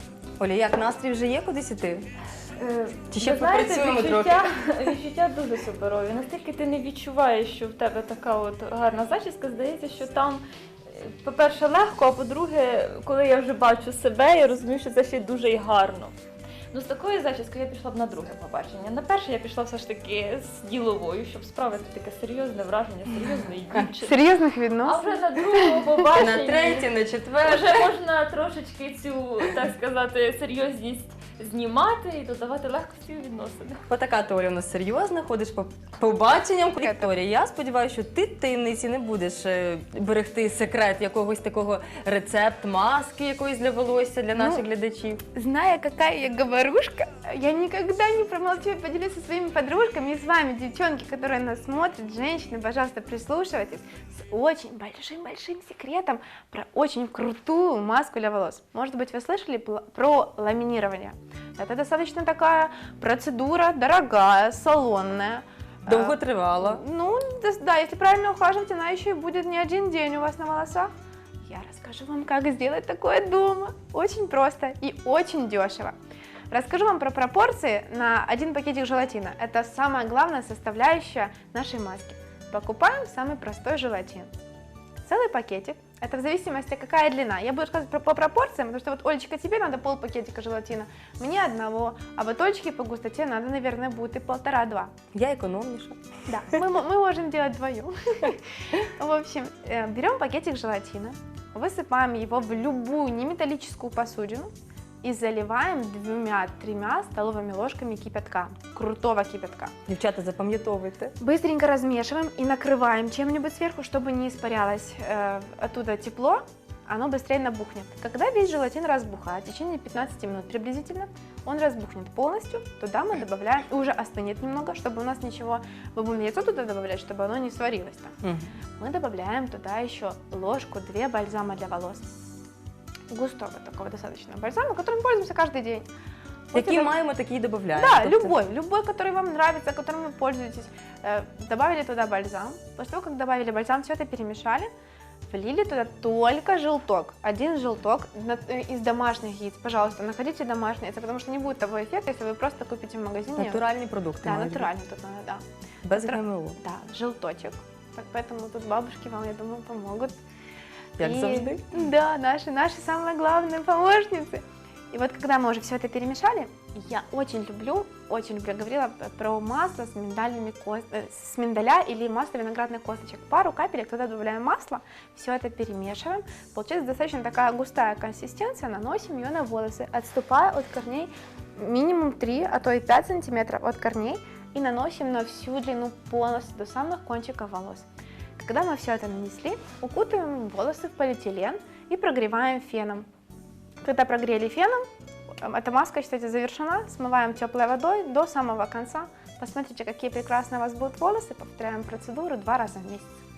Оля, як настрій вже є кудись іти? Чи ще Ви знаєте, попрацюємо відчуття, відчуття дуже суперові. Настільки ти не відчуваєш, що в тебе така от гарна зачіска, здається, що там, е, по-перше, легко, а по-друге, коли я вже бачу себе, я розумію, що це ще й дуже і гарно. Ну, з такою зачіскою я пішла б на друге побачення. На перше я пішла все ж таки з діловою, щоб справити таке серйозне враження серйозної дівчини. Серьезных А відносин. вже на другому побаченні... На третє, на четверте. Вже можна трошечки цю, так сказати, серйозність знімати і додавати легкості у відносини. Отака теорія у нас серйозна. Ходиш по побаченням. Теорія. Я сподіваюся, що ти таємниці не будеш е, берегти секрет якогось такого рецепт, маски якоїсь для волосся для ну, наших глядачів. Зная, какая я говорушка, я никогда не промолчу и поделюсь со своими подружками и с вами, девчонки, которые нас смотрят, женщины, пожалуйста, прислушивайтесь с очень большим-большим секретом про очень крутую маску для волос. Может быть, вы слышали про ламинирование? Это достаточно такая процедура дорогая, салонная. Довго Э, тривала. Ну, да, если правильно ухаживать, она еще и будет не один день у вас на волосах. Я расскажу вам, как сделать такое дома. Очень просто и очень дешево. Расскажу вам про пропорции на один пакетик желатина. Это самая главная составляющая нашей маски. Покупаем самый простой желатин. Целый пакетик. Это в зависимости, какая длина. Я буду рассказывать про, по пропорциям, потому что вот, Олечка, тебе надо пол пакетика желатина, мне одного, а вот Олечке по густоте надо, наверное, будет и полтора-два. Я економніша. Да, мы, мы можем делать вдвоем. В общем, э, берем пакетик желатина, высыпаем его в любую неметаллическую посудину и заливаем двумя-тремя столовыми ложками кипятка, крутого кипятка. Дівчата, запам'ятовуйте. Быстренько размешиваем и накрываем чем-нибудь сверху, чтобы не испарялось э, оттуда тепло, оно быстрее набухнет. Когда весь желатин разбухает, в течение 15 минут приблизительно, он разбухнет полностью, туда мы добавляем, и уже остынет немного, чтобы у нас ничего, мы будем яйцо туда добавлять, чтобы оно не сварилось там. Мгм. Мы добавляем туда еще ложку-две бальзама для волос густого такого достаточного бальзама, которым пользуемся каждый день. Какие вот маемы, а такие добавляем. Да, тобто... любой, любой, который вам нравится, которым вы пользуетесь. Э, добавили туда бальзам. После того, как добавили бальзам, все это перемешали, влили туда только желток. Один желток э, из домашних яиц. Пожалуйста, находите домашние яйца, потому что не будет того эффекта, если вы просто купите в магазине. Натуральный продукт, Да, натуральные тут надо, да. Без ГМО. Да, желточек. Так, поэтому тут бабушки вам, я думаю, помогут. Як И- завжди. Да, наши, наши самые главные помощницы. И вот когда мы уже все это перемешали, я очень люблю, очень люблю, говорила про масло с миндальными ко- э, с миндаля или масло виноградных косточек. Пару капелек туда добавляем масло, все это перемешиваем. Получается достаточно такая густая консистенция, наносим ее на волосы, отступая от корней минимум 3, а то и 5 сантиметров от корней и наносим на всю длину полностью до самых кончиков волос. Когда мы все это нанесли, укутываем волосы в полиэтилен и прогреваем феном. Когда прогрели феном, эм, эта маска, считайте, завершена. Смываем теплой водой до самого конца. Посмотрите, какие прекрасные у вас будут волосы. Повторяем процедуру два раза в месяц.